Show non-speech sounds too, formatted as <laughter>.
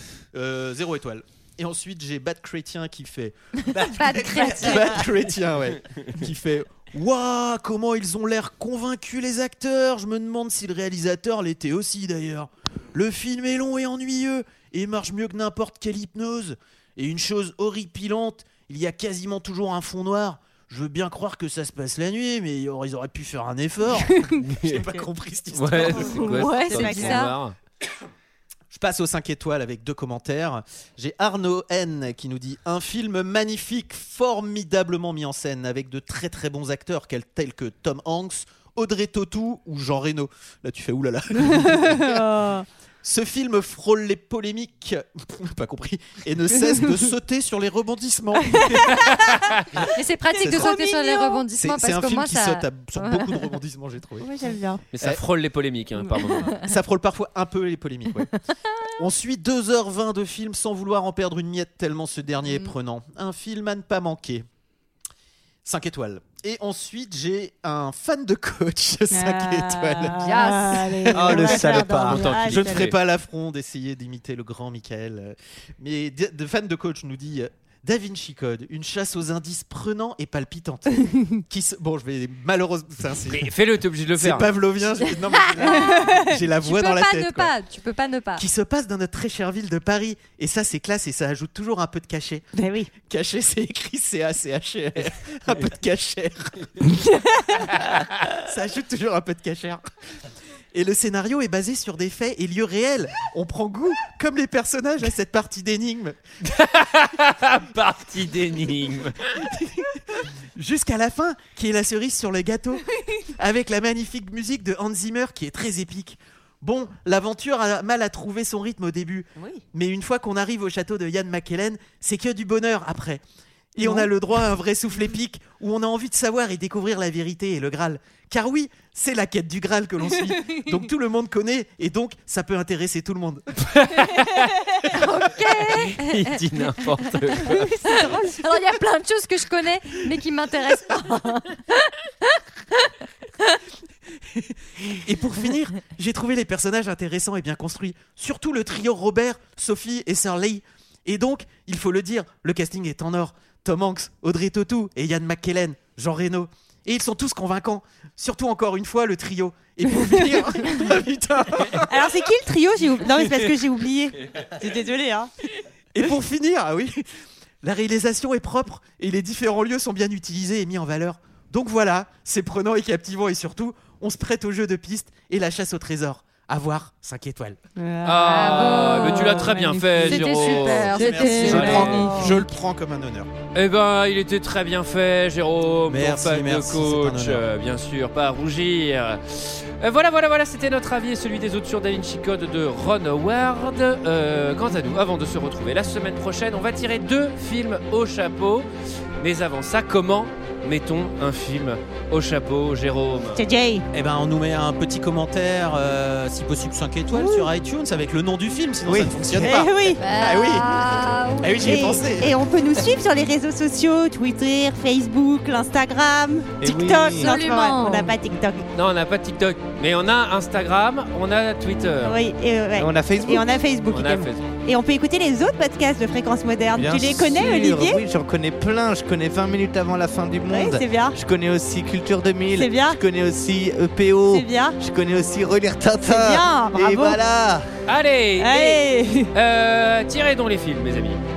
Euh, zéro étoile. Et ensuite, j'ai Bad Chrétien qui fait. Bad Chrétien. Bad Chrétien, ouais. qui fait. Waouh, comment ils ont l'air convaincus les acteurs Je me demande si le réalisateur l'était aussi d'ailleurs. Le film est long et ennuyeux et marche mieux que n'importe quelle hypnose. Et une chose horripilante, il y a quasiment toujours un fond noir. Je veux bien croire que ça se passe la nuit, mais ils auraient ils auraient pu faire un <laughs> effort. J'ai pas compris cette histoire. Ouais, c'est quoi, Ouais, cette c'est histoire bizarre. Je passe aux 5 étoiles avec deux commentaires. J'ai Arnaud N qui nous dit un film magnifique, formidablement mis en scène, avec de très très bons acteurs quel- tels que Tom Hanks, Audrey Tautou ou Jean Reno. Là tu fais oulala. Ce film frôle les polémiques, <laughs> pas compris, et ne cesse <laughs> de sauter sur les rebondissements. Ah, Mais c'est pratique de C'est trop sauter sur les mignon. rebondissements C'est- c'est parce un que film moi qui ça. saute à- sur beaucoup de rebondissements, j'ai trouvé. Oui, <laughs> j'aime bien. Mais ça frôle les polémiques, hein, par moment. Ça frôle parfois un peu les polémiques, <laughs> ouais. On suit 2h20 de film sans vouloir en perdre une miette tellement ce Mm. dernier est prenant. Un film à ne pas manquer. 5 étoiles. Et ensuite, j'ai un fan de coach 5 Ah, Ah, étoiles. yes. allez, Ah, on le va faire salopard. dormir. Content qu'il Je est ne ferai calé. pas l'affront d'essayer d'imiter le grand Michael. Mais de, de fan de coach nous dit euh, Da Vinci Code, une chasse aux indices prenant et <laughs> palpitante. Qui se- Bon, je vais malheureusement. ça, c'est- Mais fais-le, t'es obligé de le C'est faire. pavlovien. je- non, mais j'ai <laughs> la- J'ai la Tu voix peux dans la pas tête. ne quoi pas, tu peux pas ne pas. qui se passe dans notre très chère ville de Paris. Et ça, c'est classe et ça ajoute toujours un peu de cachet. Ben oui. Cachet, c'est écrit C-A-C-H-E-R. E Un peu de cachet. ça ajoute toujours un peu de cachet. Et le scénario est basé sur des faits et lieux réels. On prend goût, comme les personnages, à cette partie d'énigme. Partie <laughs> d'énigme. Jusqu'à la fin, qui est la cerise sur le gâteau. Avec la magnifique musique de Hans Zimmer, qui est très épique. Bon, l'aventure a mal à trouver son rythme au début. Mais une fois qu'on arrive au château de Yann McKellen, c'est que du bonheur après. Et on a le droit à un vrai souffle épique où on a envie de savoir et découvrir la vérité et le Graal. Car oui, c'est la quête du Graal que l'on suit. Donc tout le monde connaît et donc ça peut intéresser tout le monde. Il dit n'importe quoi. C'est drôle. Alors il y a plein de choses que je connais mais qui m'intéressent pas. Et pour finir, j'ai trouvé les personnages intéressants et bien construits. Surtout le trio Robert, Sophie et Shirley. Et donc, il faut le dire, le casting est en or. Tom Hanks, Audrey Tautou et Yann McKellen, Jean Reno. Et ils sont tous convaincants. Surtout encore une fois le trio. Et pour finir, Ah, putain. <laughs> Alors, c'est qui le trio J'ai ou- Non, mais c'est parce que j'ai oublié. C'est désolé, hein. Et pour finir, ah oui, la réalisation est propre et les différents lieux sont bien utilisés et mis en valeur. Donc voilà, c'est prenant et captivant et surtout, on se prête au jeu de piste et la chasse au trésor. À voir 5 étoiles. Ah, mais tu l'as très bien fait, C'était Jérôme. super, c'était Merci, je le prends. magnifique. Je le prends comme un honneur. Eh ben, il était très bien fait, Jérôme. pour Merci, Fan de merci, c'est un coach, honneur. euh, bien sûr, pas à rougir. Euh, voilà, voilà, voilà, c'était notre avis et celui des autres sur Da Vinci Code de Ron Howard. Euh, quant à nous, avant de se retrouver la semaine prochaine, on va tirer deux films au chapeau. Mais avant ça, comment mettons un film au chapeau, Jérôme Jay. Eh ben, on nous met un petit commentaire, euh, si possible 5 étoiles sur iTunes avec le nom du film, sinon ça ne fonctionne Eh pas. oui. <laughs> Ah oui. Ah oui, j'y ai Et- pensé. Et on peut nous suivre sur les réseaux sociaux Twitter, Facebook, l'Instagram, Eh TikTok. oui. Non, c'est pas vrai, Absolument. on n'a pas TikTok. Non, on n'a pas TikTok, mais on a Instagram, on a Twitter. Oui, et, euh, ouais. Et on a Facebook. Ah. On a également. Facebook. Et on peut écouter les autres podcasts de Fréquence Moderne. Bien tu les connais, sûr, Olivier Oui, j'en connais plein. Je connais 20 minutes avant la fin du monde. c'est bien. Je connais aussi Culture 2000. C'est bien. Je connais aussi EPO. Oh. C'est bien. Je connais aussi Relire Tintin. C'est bien, Et bravo. voilà. Allez, Allez. et- euh, tirez donc les films, mes amis.